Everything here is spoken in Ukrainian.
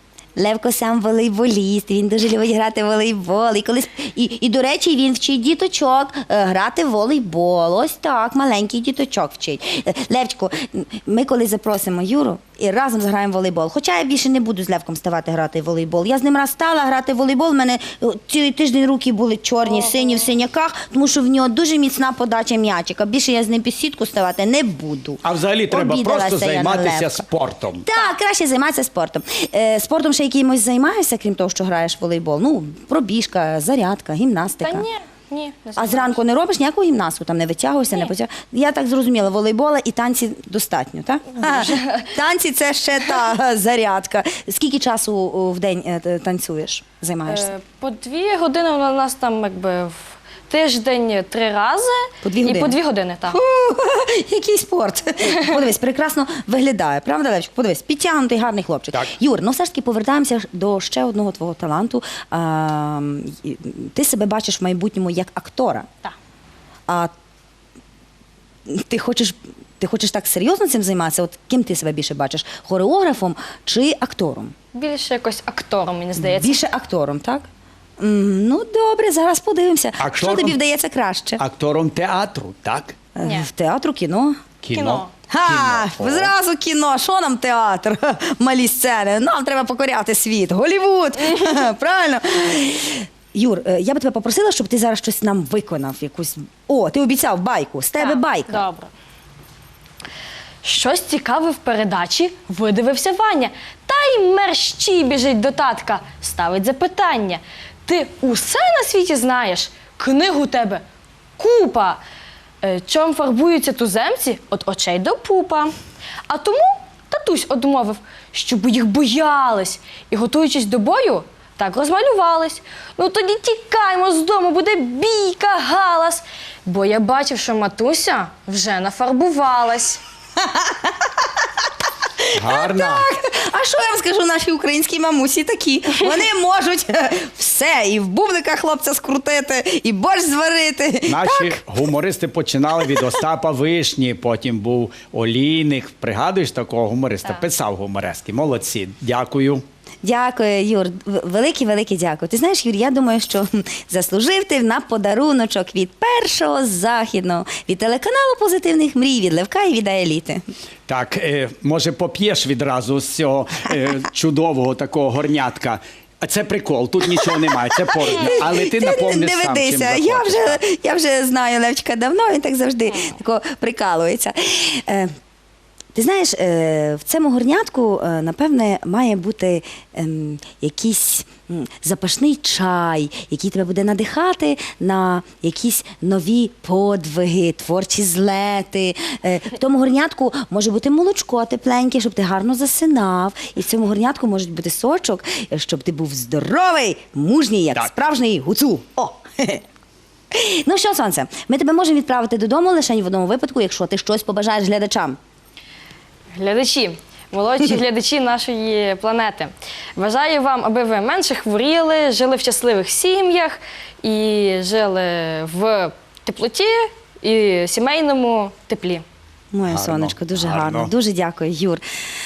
Левко сам волейболіст, він дуже любить грати в волейбол. І, колись, і, і, до речі, він вчить діточок е, грати в волейбол. Ось так, маленький діточок вчить. Е, Левчко, ми коли запросимо Юру і разом зграємо в волейбол. Хоча я більше не буду з Левком ставати грати в волейбол. Я з ним раз стала грати в волейбол. У мене е, цілий тиждень руки були чорні, сині в синяках, тому що в нього дуже міцна подача м'ячика. Більше я з ним під сітку ставати не буду. А взагалі треба Обідалася просто займатися спортом. Так, краще займатися спортом. Е, спортом ще якимось займаєшся, крім того, що граєш в волейбол. Ну, пробіжка, зарядка, гімнастика. Та ні. Ні, не А зранку не робиш ніяку гімнастику, там не витягуєшся, не потяг... Я так зрозуміла, волейбола і танці достатньо, так? А, танці це ще та зарядка. Скільки часу о, в день е, танцюєш, займаєшся? Е, По дві години у нас там якби в тиждень три рази. По дві І години? по дві години, так. Який спорт. Подивись, прекрасно виглядає, правда, Левчик? Подивись, підтягнутий гарний хлопчик. Так. Юр, ну все ж таки повертаємося до ще одного твого таланту. А, і- ти себе бачиш в майбутньому як актора. Так. А ти хочеш, ти хочеш так серйозно цим займатися? От ким ти себе більше бачиш? Хореографом чи актором? Більше якось актором, мені здається. Більше актором, так? М, Ну, добре, зараз подивимося. Що тобі вдається краще? Актором театру, так? Е, Ні. В театру, кіно? Кіно. Ха! Кіно. О. Зразу кіно. Що нам театр? Малі сцени. Нам треба покоряти світ. Голівуд. Правильно? Юр, е, я би тебе попросила, щоб ти зараз щось нам виконав. Якусь. О, ти обіцяв байку. З тебе Так, байка. Добре. Щось цікаве в передачі видивився Ваня. Та й мерщій біжить до татка. Ставить запитання. Ти усе на світі знаєш? Книг у тебе купа. Е, Чом фарбуються туземці від очей до пупа. А тому татусь одмовив, щоб їх боялись і, готуючись до бою, так розмалювались. Ну тоді тікаймо з дому, буде бійка, галас. Бо я бачив, що матуся вже нафарбувалась. Гарно. А що я вам скажу, наші українські мамусі такі? Вони можуть е, все, і в бубликах хлопця скрутити, і борщ зварити. Наші гумористи починали від Остапа Вишні, потім був Олійник. Пригадуєш такого гумориста? Писав гуморески. Молодці. Дякую. Дякую, Юр. Велике, велике дякую. Ти знаєш, Юр, я думаю, що заслужив ти на подаруночок від першого західного, від телеканалу позитивних мрій, від Левка і від Аеліти. Так, е, може, поп'єш відразу з цього е, чудового такого горнятка. А це прикол, тут нічого немає, це порожньо. Але ти наповниш сам чим захочеш. Я вже, я вже знаю Левчика давно, він так завжди тако прикалується. Ти знаєш, е, в цьому горнятку, е, напевне, має бути ем, якийсь запашний чай, який тебе буде надихати на якісь нові подвиги, творчі злети. Е, в тому горнятку може бути молочко тепленьке, щоб ти гарно засинав. І в цьому горнятку може бути сочок, щоб ти був здоровий, мужній, як Так. справжній гуцул. О! Ну що, сонце, ми тебе можемо відправити додому лише в одному випадку, якщо ти щось побажаєш глядачам. Глядачі, молодші глядачі нашої планети. Бажаю вам, аби ви менше хворіли, жили в щасливих сім'ях і жили в теплоті і сімейному теплі. Моє Гарно, сонечко, дуже гарно. гарно. Дуже дякую, Юр.